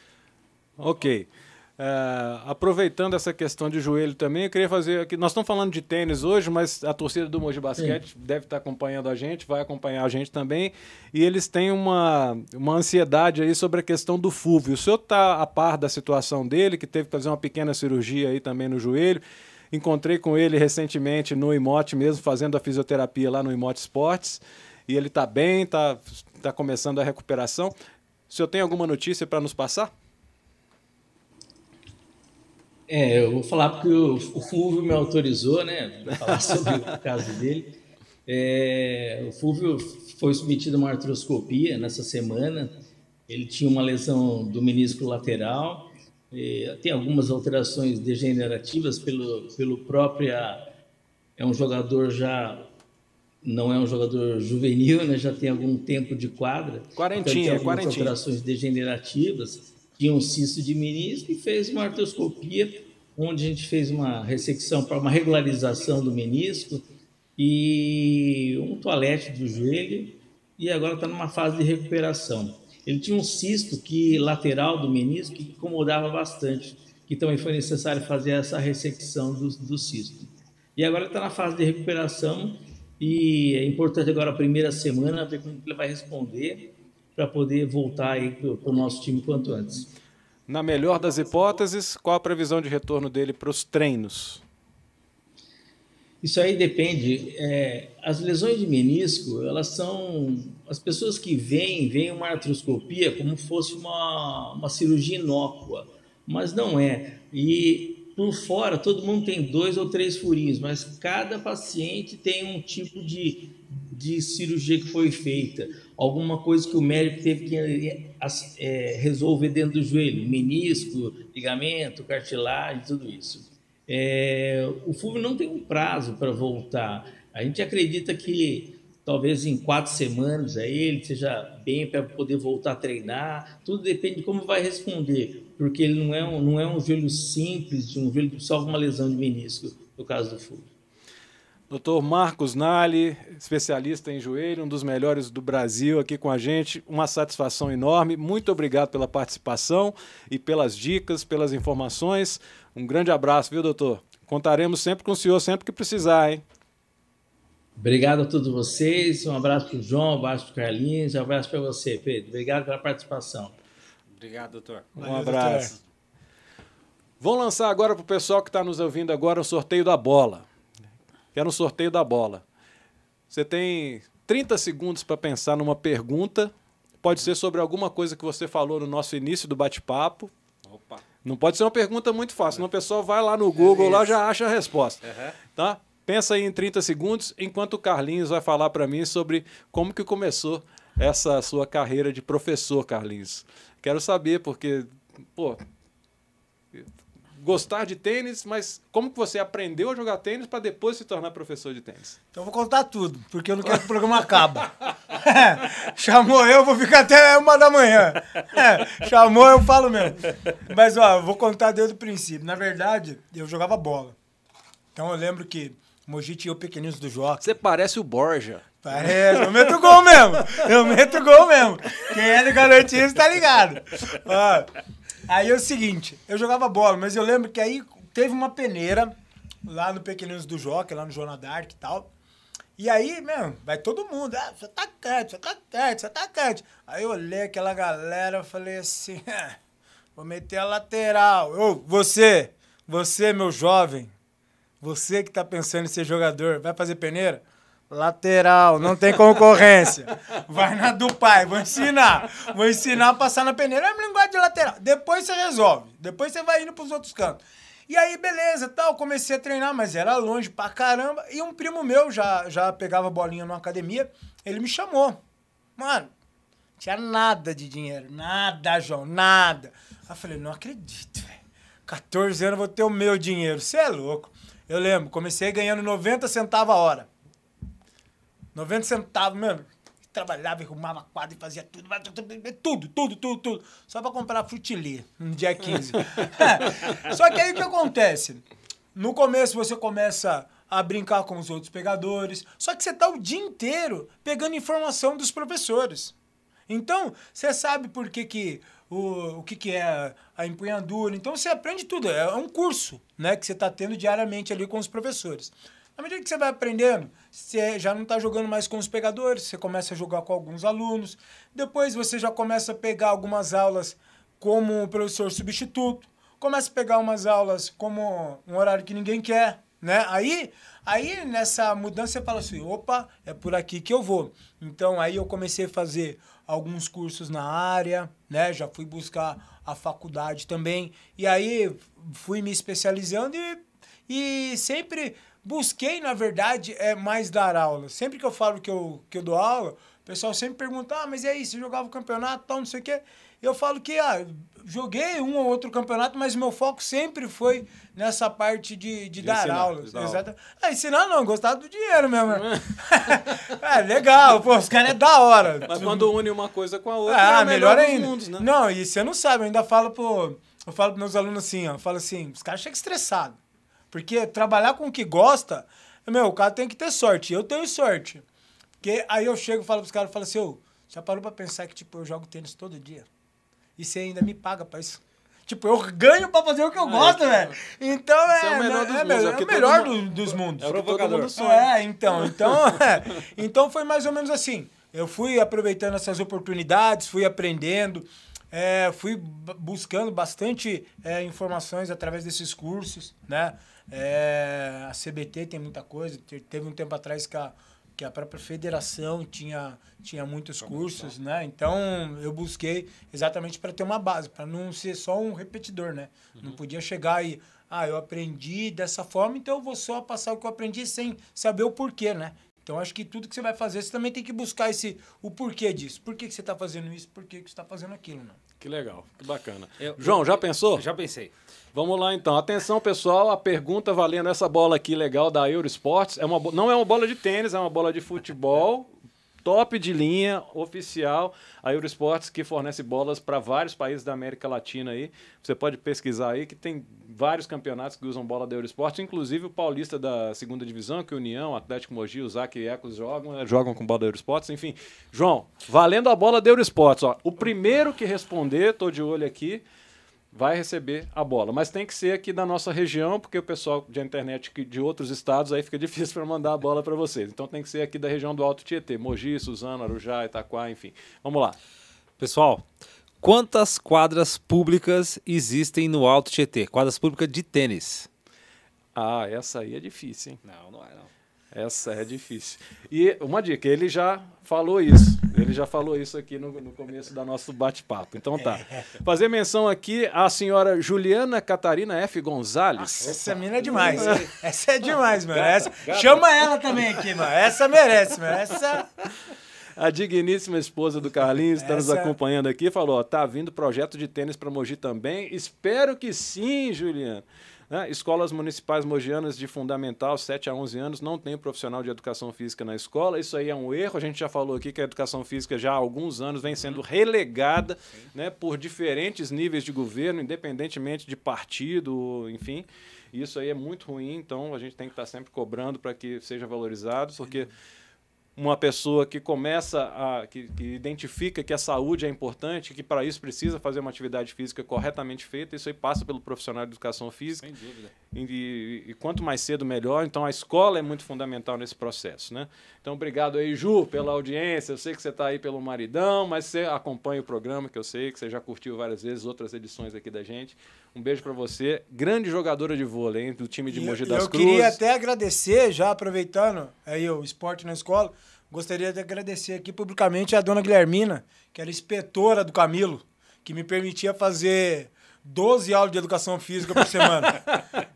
Ok. É, aproveitando essa questão de joelho também, eu queria fazer aqui. Nós estamos falando de tênis hoje, mas a torcida do Mogi Basquete Sim. deve estar acompanhando a gente, vai acompanhar a gente também. E eles têm uma, uma ansiedade aí sobre a questão do Fulvio. O senhor está a par da situação dele, que teve que fazer uma pequena cirurgia aí também no joelho. Encontrei com ele recentemente no Imote mesmo, fazendo a fisioterapia lá no Imote Esportes. E ele está bem, está tá começando a recuperação. O senhor tem alguma notícia para nos passar? É, eu vou falar porque o, o Fulvio me autorizou, né, falar sobre o caso dele. É, o Fulvio foi submetido a uma artroscopia nessa semana. Ele tinha uma lesão do menisco lateral, tem algumas alterações degenerativas pelo, pelo próprio. É um jogador já. Não é um jogador juvenil, né? já tem algum tempo de quadra. Quarentinha, então, tem algumas alterações degenerativas tinha um cisto de menisco e fez uma artroscopia, onde a gente fez uma ressecção para uma regularização do menisco e um toalete do joelho e agora está numa fase de recuperação. Ele tinha um cisto que lateral do menisco que incomodava bastante, que também foi necessário fazer essa ressecção do, do cisto. E agora está na fase de recuperação e é importante agora a primeira semana ver como ele vai responder para poder voltar aí para o nosso time quanto antes. Na melhor das hipóteses, qual a previsão de retorno dele para os treinos? Isso aí depende. É, as lesões de menisco, elas são. As pessoas que veem, veem uma artroscopia como fosse uma, uma cirurgia inócua, mas não é. E por fora, todo mundo tem dois ou três furinhos, mas cada paciente tem um tipo de, de cirurgia que foi feita alguma coisa que o médico teve que é, resolver dentro do joelho, menisco, ligamento, cartilagem, tudo isso. É, o Fulvio não tem um prazo para voltar. A gente acredita que talvez em quatro semanas aí ele seja bem para poder voltar a treinar. Tudo depende de como vai responder, porque ele não é um, não é um joelho simples, um joelho que sofre uma lesão de menisco, no caso do Fulvio. Doutor Marcos Nali, especialista em joelho, um dos melhores do Brasil aqui com a gente. Uma satisfação enorme. Muito obrigado pela participação e pelas dicas, pelas informações. Um grande abraço, viu, doutor? Contaremos sempre com o senhor, sempre que precisar, hein? Obrigado a todos vocês. Um abraço para o João, um abraço para o Carlinhos, um abraço para você, Pedro. Obrigado pela participação. Obrigado, doutor. Um Valeu, abraço. Doutor. Vamos lançar agora para o pessoal que está nos ouvindo agora o sorteio da bola que é no sorteio da bola. Você tem 30 segundos para pensar numa pergunta. Pode ser sobre alguma coisa que você falou no nosso início do bate-papo. Não pode ser uma pergunta muito fácil, senão o pessoal vai lá no Google, é lá já acha a resposta. Uhum. Tá? Pensa aí em 30 segundos, enquanto o Carlinhos vai falar para mim sobre como que começou essa sua carreira de professor, Carlinhos. Quero saber, porque, pô, gostar de tênis, mas como que você aprendeu a jogar tênis para depois se tornar professor de tênis? Então eu vou contar tudo, porque eu não quero que o programa acabe. chamou eu, vou ficar até uma da manhã. chamou, eu falo mesmo. Mas, ó, eu vou contar desde o princípio. Na verdade, eu jogava bola. Então eu lembro que Mogi tinha o pequeninos do Joca. Você parece o Borja. Parece, eu meto gol mesmo. Eu meto gol mesmo. Quem é do garotinho tá ligado. Ó, Aí é o seguinte, eu jogava bola, mas eu lembro que aí teve uma peneira lá no Pequeninos do Jockey, lá no Jornal Dark e tal. E aí, meu, vai todo mundo, ah, você tá atacante, você tá atacante, você tá atacante. Aí eu olhei aquela galera e falei assim, ah, vou meter a lateral. Ô, você, você, meu jovem, você que tá pensando em ser jogador, vai fazer peneira? Lateral, não tem concorrência. Vai na do pai, vou ensinar. Vou ensinar a passar na peneira. É linguagem de lateral. Depois você resolve. Depois você vai indo pros outros cantos. E aí, beleza, tal, comecei a treinar, mas era longe pra caramba. E um primo meu já, já pegava bolinha numa academia, ele me chamou. Mano, tinha nada de dinheiro, nada, João, nada. Aí eu falei, não acredito, velho. 14 anos vou ter o meu dinheiro, você é louco. Eu lembro, comecei ganhando 90 centavos a hora. 90 centavos, mano. Trabalhava, arrumava quadro e fazia tudo, tudo, tudo, tudo, tudo. Só pra comprar frutilê no dia 15. Só que aí o que acontece? No começo você começa a brincar com os outros pegadores, só que você tá o dia inteiro pegando informação dos professores. Então, você sabe por que, que o, o que, que é a empunhadura. Então, você aprende tudo. É um curso né, que você está tendo diariamente ali com os professores. À medida que você vai aprendendo, você já não está jogando mais com os pegadores, você começa a jogar com alguns alunos. Depois você já começa a pegar algumas aulas como professor substituto, começa a pegar umas aulas como um horário que ninguém quer, né? Aí, aí nessa mudança você fala assim, opa, é por aqui que eu vou. Então aí eu comecei a fazer alguns cursos na área, né? Já fui buscar a faculdade também. E aí fui me especializando e, e sempre busquei, na verdade, é mais dar aula. Sempre que eu falo que eu, que eu dou aula, o pessoal sempre pergunta, ah, mas e aí, você jogava o campeonato, tal, não sei o quê. Eu falo que, ah, joguei um ou outro campeonato, mas meu foco sempre foi nessa parte de, de, de dar ensinar, aulas. Exato. Ah, ensinar não, gostar do dinheiro mesmo. é, legal, pô, os caras é da hora. Mas quando une uma coisa com a outra, ah, é melhor, melhor ainda. Mundos, né? Não, e você não sabe, eu ainda falo pro... Eu falo pros meus alunos assim, ó, eu falo assim, os caras chegam estressados. Porque trabalhar com o que gosta, meu, o cara tem que ter sorte. Eu tenho sorte. Porque aí eu chego e falo pros caras, falo assim, ô, já parou pra pensar que, tipo, eu jogo tênis todo dia? E você ainda me paga pra isso? Tipo, eu ganho pra fazer o que eu ah, gosto, é, velho. Então é. É o melhor dos é, mundos. É, é o melhor do, dos mundos. É o provocador. É, então. Então, é. então foi mais ou menos assim. Eu fui aproveitando essas oportunidades, fui aprendendo. É, fui buscando bastante é, informações através desses cursos, né? É, a CBT tem muita coisa. Teve um tempo atrás que a, que a própria federação tinha, tinha muitos cursos, né? Então eu busquei exatamente para ter uma base, para não ser só um repetidor, né? Uhum. Não podia chegar e, ah, eu aprendi dessa forma, então eu vou só passar o que eu aprendi sem saber o porquê, né? Então acho que tudo que você vai fazer, você também tem que buscar esse o porquê disso. Por que, que você está fazendo isso? Por que, que você está fazendo aquilo, não? Que legal, que bacana. Eu- João, já pensou? Já pensei. Vamos lá então. Atenção, pessoal, a pergunta valendo essa bola aqui legal da Eurosports. É uma, não é uma bola de tênis, é uma bola de futebol. Top de linha, oficial. A Eurosports que fornece bolas para vários países da América Latina aí. Você pode pesquisar aí que tem vários campeonatos que usam bola da Eurosports, inclusive o paulista da segunda divisão, que União, Atlético Mogi, o Zac e Ecos jogam, né, jogam com bola da Eurosports, enfim. João, valendo a bola da Eurosports, ó. O primeiro que responder, tô de olho aqui, vai receber a bola. Mas tem que ser aqui da nossa região, porque o pessoal de internet de outros estados aí fica difícil para mandar a bola para vocês. Então tem que ser aqui da região do Alto Tietê, Mogi, Suzano, Arujá, Itaquá, enfim. Vamos lá. Pessoal, quantas quadras públicas existem no Alto Tietê? Quadras públicas de tênis. Ah, essa aí é difícil, hein? Não, não é não. Essa é difícil. E uma dica, ele já falou isso. Ele já falou isso aqui no, no começo do nosso bate-papo. Então tá. Fazer menção aqui à senhora Juliana Catarina F. Gonzalez. Essa mina é demais. Essa é demais, mano. Essa... Chama ela também aqui, mano. Essa merece, mano. Essa. A digníssima esposa do Carlinhos está nos acompanhando aqui. Falou: ó, tá vindo projeto de tênis para Mogi também. Espero que sim, Juliana. Né? Escolas municipais mogianas de fundamental, 7 a 11 anos, não tem profissional de educação física na escola. Isso aí é um erro. A gente já falou aqui que a educação física já há alguns anos vem sendo relegada né, por diferentes níveis de governo, independentemente de partido, enfim. Isso aí é muito ruim, então a gente tem que estar sempre cobrando para que seja valorizado, porque uma pessoa que começa a que, que identifica que a saúde é importante, que para isso precisa fazer uma atividade física corretamente feita, isso aí passa pelo profissional de educação física. Sem dúvida. E, e quanto mais cedo, melhor. Então, a escola é muito fundamental nesse processo, né? Então, obrigado aí, Ju, pela audiência. Eu sei que você está aí pelo maridão, mas você acompanha o programa, que eu sei que você já curtiu várias vezes outras edições aqui da gente. Um beijo para você. Grande jogadora de vôlei, hein, do time de Mogi eu, das eu Cruzes. queria até agradecer, já aproveitando aí o esporte na escola, gostaria de agradecer aqui publicamente a dona Guilhermina, que era inspetora do Camilo, que me permitia fazer 12 aulas de educação física por semana.